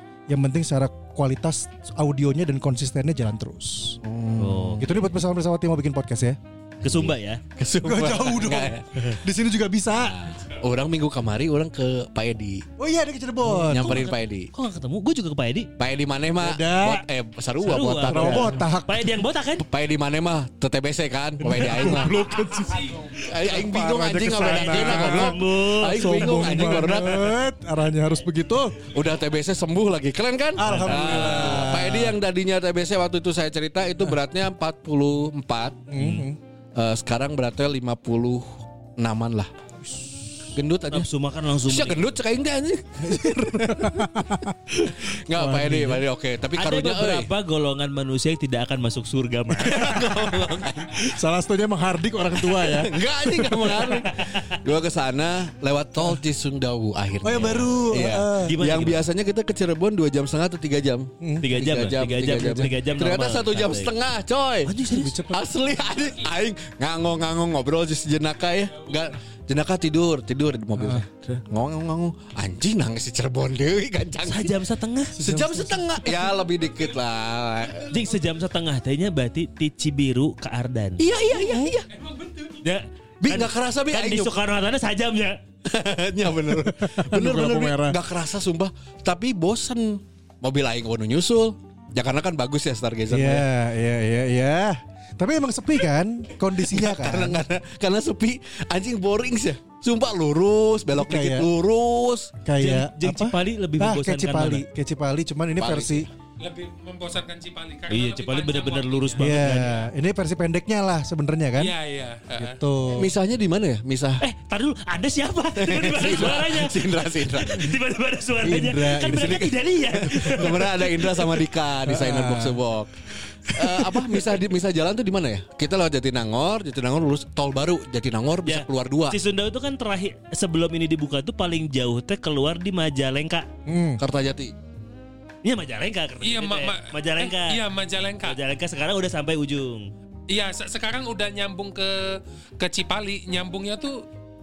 Yang penting secara kualitas audionya dan konsistennya jalan terus. Oh. Gitu nih buat pesawat-pesawat yang mau bikin podcast ya. Ke Sumba ya. Gak jauh dong. Di sini juga bisa. ya. Ah. orang minggu kemari orang ke Pak Edi Oh iya ada ke Cirebon. nyamperin nggak- Pak Edi Kok gak ketemu? Gue juga ke Pak Edi. Pak Edi mana mah Beda. bot, eh sarua Sarua. botak Rawa botak. Pak Edi yang botak kan? Pak Edi mana mah TTBC kan Pak Edi aing mah Aing aing bingung Parah, ada anjing kesana. ngabedakeunna goblok Sombong. aing bingung Sombong anjing barudak banget. Arahnya harus begitu. Udah TBC sembuh lagi Keren kan? Alhamdulillah. Nah, Pak Edi yang tadinya TBC waktu itu saya cerita Itu beratnya 44 Eh, Sekarang beratnya 50 Naman lah Gendut aja Langsung makan langsung. Siapa gendut cek aing teh anjing Nggak Pak Edi Pak Edi oke Tapi Ada karunya euy. beberapa golongan manusia yang tidak akan masuk surga, Mas. Salah satunya menghardik orang tua ya. Enggak anjing nggak mengaruh Gue kesana lewat tol Cisundawu akhirnya Oh yang baru. Iya. Heeh. Gimana, yang gimana? Hmm. biasanya kita ke Cirebon 2 jam setengah atau 3 jam? Tiga jam, lah, tiga jam, tiga jam. Ternyata normal. satu jam Santai. setengah, coy. serius? Cepet. Asli aing, aing ngangong-ngangong ngobrol di jenaka ya. Enggak jenaka tidur, tidur di Ah, mobilnya. Ngongong-ngongong. Anjing nangis si Cirebon deui gancang. Sejam setengah. Sejam setengah. Ya lebih dikit lah. Jing sejam setengah tehnya berarti ti Cibiru ke Ardan. Iya iya iya iya. Ya. Bi nggak kerasa bi Kan aing di nyup. Soekarno Hatta sajamnya. Ya bener. Bener lampu bener Bi. merah. nggak kerasa sumpah. Tapi bosen. Mobil aing kudu nyusul. Ya karena kan bagus ya Stargazer. Iya, iya, iya, iya. Tapi emang sepi kan kondisinya Ya karena kan. karena, karena sepi anjing boring sih sumpah lurus belok Kayak- dikit lurus Kayak Jeng- Jeng apa? Cipali lebih ah, membosankan kayak Cipali, kayak Cipali cuman ini Cipali. versi lebih membosankan Cipali karena Iya, lebih Cipali panjang benar-benar waktunya. lurus banget. Iya, kan? ini versi pendeknya lah sebenarnya kan. Iya iya. Heeh. Gitu. misahnya di mana ya misah Eh, tar dulu, Anda siapa? Tiba-tiba ada suaranya. Sindra Sindra Tiba-tiba ada suaranya. Indra, Kan Indra. mereka tidak lihat. Kemarin ada Indra sama Dika desainer box to box. Eh, apa misah di misah jalan tuh di mana ya? Kita lewat Jatinangor, Jatinangor lurus tol baru, Jatinangor Ya. bisa keluar dua. Si Sunda itu kan terakhir sebelum ini dibuka tuh paling jauh teh keluar di Majalengka. Kertajati. Iya Majalengka kereta Iya gitu ma ya. ma- Majalengka. eh, Iya Majalengka. Majalengka sekarang udah sampai ujung. Iya se- sekarang udah nyambung ke ke Cipali, nyambungnya tuh